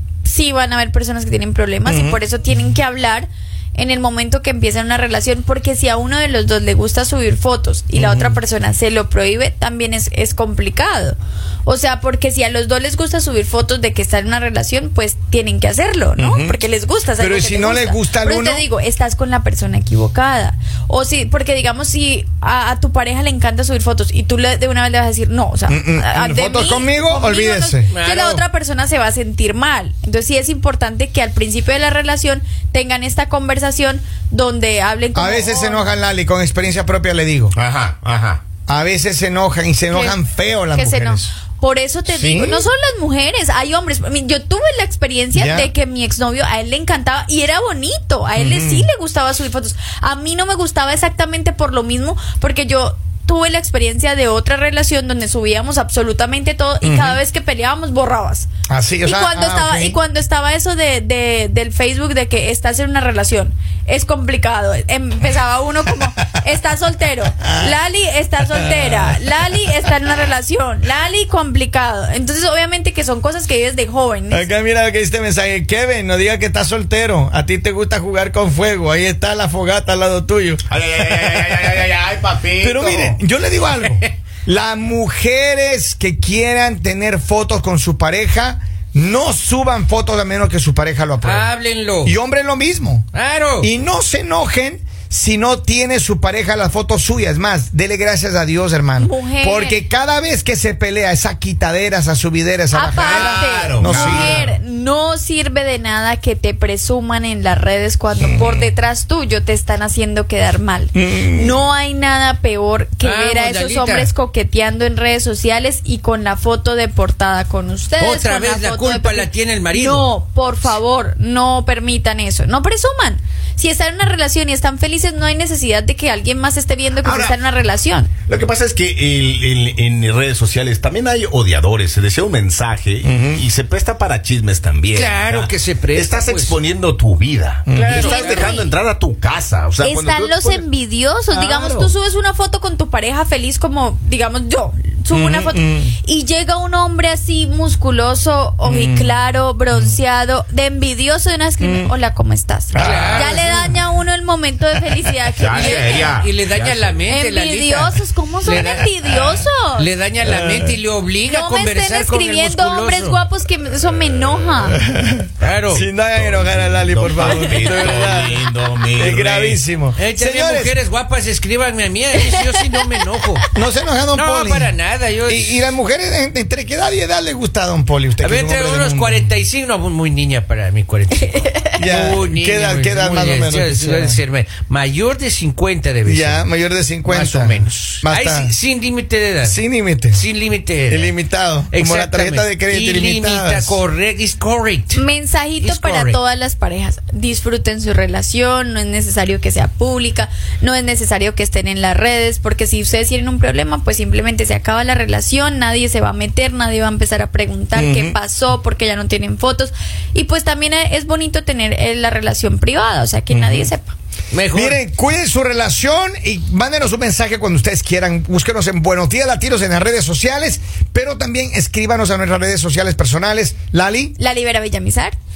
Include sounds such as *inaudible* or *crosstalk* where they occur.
sí van a haber personas que tienen problemas y por eso tienen que hablar en el momento que empiezan una relación, porque si a uno de los dos le gusta subir fotos y la otra persona se lo prohíbe, también es, es complicado. O sea, porque si a los dos les gusta subir fotos de que están en una relación, pues tienen que hacerlo, ¿no? Porque les gusta. es Pero algo ¿y que si no les gusta al Por eso te uno? digo, estás con la persona equivocada. O si, porque digamos, si a, a tu pareja le encanta subir fotos y tú le- de una vez le vas a decir, no, o sea, Mm, mm, a- a- de fotos conmigo, olvídese. no- Que Claro. la otra persona se va a sentir mal. Entonces sí es importante que al principio de la relación tengan esta conversación donde hablen como, A veces "Oh, se enojan, Lali, con experiencia propia le digo. Ajá, ajá. A veces se enojan y se enojan que- feo las que se mujeres. no- Por eso te ¿Sí? digo, no son las mujeres, hay hombres. Mi- Yo tuve la experiencia Ya. de que mi exnovio a él le encantaba y era bonito, a él le- sí le gustaba subir fotos. A mí no me gustaba exactamente por lo mismo, porque yo tuve la experiencia de otra relación donde subíamos absolutamente todo y cada vez que peleábamos borrabas. Así, o sea, y cuando ah, estaba ok. y cuando estaba eso de, de- del Facebook de que estás en una relación es complicado empezaba uno *laughs* como está soltero Lali está soltera Lali está en una relación Lali complicado entonces obviamente que son cosas que vives de joven Acá mira lo que dice este mensaje. Kevin, no diga que estás soltero. A ti te gusta jugar con fuego. Ahí está la fogata al lado tuyo. Ay, ay, ay, ay, ay, ay, ay, ay, ay, papito. Pero miren, yo le digo algo. Las mujeres que quieran tener fotos con su pareja, no suban fotos a menos que su pareja lo apruebe. Háblenlo. Y hombres lo mismo. Claro. Y no se enojen si no tiene su pareja las fotos suyas. Más, dele gracias a Dios, hermano. Mujer. Porque cada vez que se pelea, esa quitadera, esa subidera, Ah, esa bajadera. Aparte, Claro, no mujer, no sirve de nada que te presuman en las redes cuando Mm. por detrás tuyo te están haciendo quedar mal. Mm. No hay nada peor que Vamos, ver a esos Dalita. hombres coqueteando en redes sociales y con la foto de portada con ustedes. Otra con vez la foto de culpa perfil. la tiene el marido. No, por favor, no permitan eso. No presuman. Si están en una relación y están felices, no hay necesidad de que alguien más esté viendo que Ahora- están en una relación. Lo que pasa es que el- el- en redes sociales también hay odiadores, se desea un mensaje y se presta para chismes también. Claro que se presta, Estás pues. exponiendo tu vida. Claro. Estás dejando entrar a tu casa. O sea, cuando Están tú te los pones- envidiosos. Claro. Digamos, tú subes una foto con tu pareja feliz, como, digamos, yo subo Mm, una foto y llega un hombre así musculoso, Mm. ojiclaro, bronceado, de envidioso de una escribe, hola, ¿cómo estás? Mm. Claro. Ya le daña a uno el momento de felicidad que Ya, vive. ya, Y le daña la mente, la Envidiosos, ¿cómo son envidiosos? Le daña Eh. la mente y le obliga a no me estén conversar con el escribiendo musculoso. hombres guapos que me- eso me enoja. Claro. Si no hagan enojar a Lali, por favor. Don Pepito, De verdad. lindo, mi es rey. gravísimo. Eh, también mujeres guapas, escríbanme a mí. a mí sí, Yo sí no me enojo. No se enoja Don No, Poli. para nada, yo- Y, y las mujeres, en- ¿entre qué edad y edad le gusta a Don Poli? Usted A que es ver, un hombre tengo de unos mundo. 45, no, pues, muy niña para mí, 45. *laughs* Ya, Muy niña, ¿qué edad- muy- qué edad muy más o bien, menos yo- yo quisiera? decirme, mayor de 50 debe Ya, ser. mayor de 50. Más o menos. Más Ahí ta- sí, sin límite de edad. Sin límite. Sin límite de edad. Ilimitado. Como la Exactamente. tarjeta de crédito ilimitada. Ilimita, correct, is correct. Mensajito It's para correct. todas las parejas. Disfruten su relación, no es necesario que sea pública, no es necesario que estén en las redes, porque si ustedes tienen un problema, pues simplemente se acaba la relación, nadie se va a meter, nadie va a empezar a preguntar qué pasó, porque ya no tienen fotos. Y pues también eh, es bonito tener eh, la relación privada, o sea, que nadie sepa. Mejor. Miren, cuiden su relación y mándenos un mensaje cuando ustedes quieran. Búsquenos en Buenos Días Latinos en las redes sociales, pero también escríbanos a nuestras redes sociales personales. Lali, La libera Villamizar.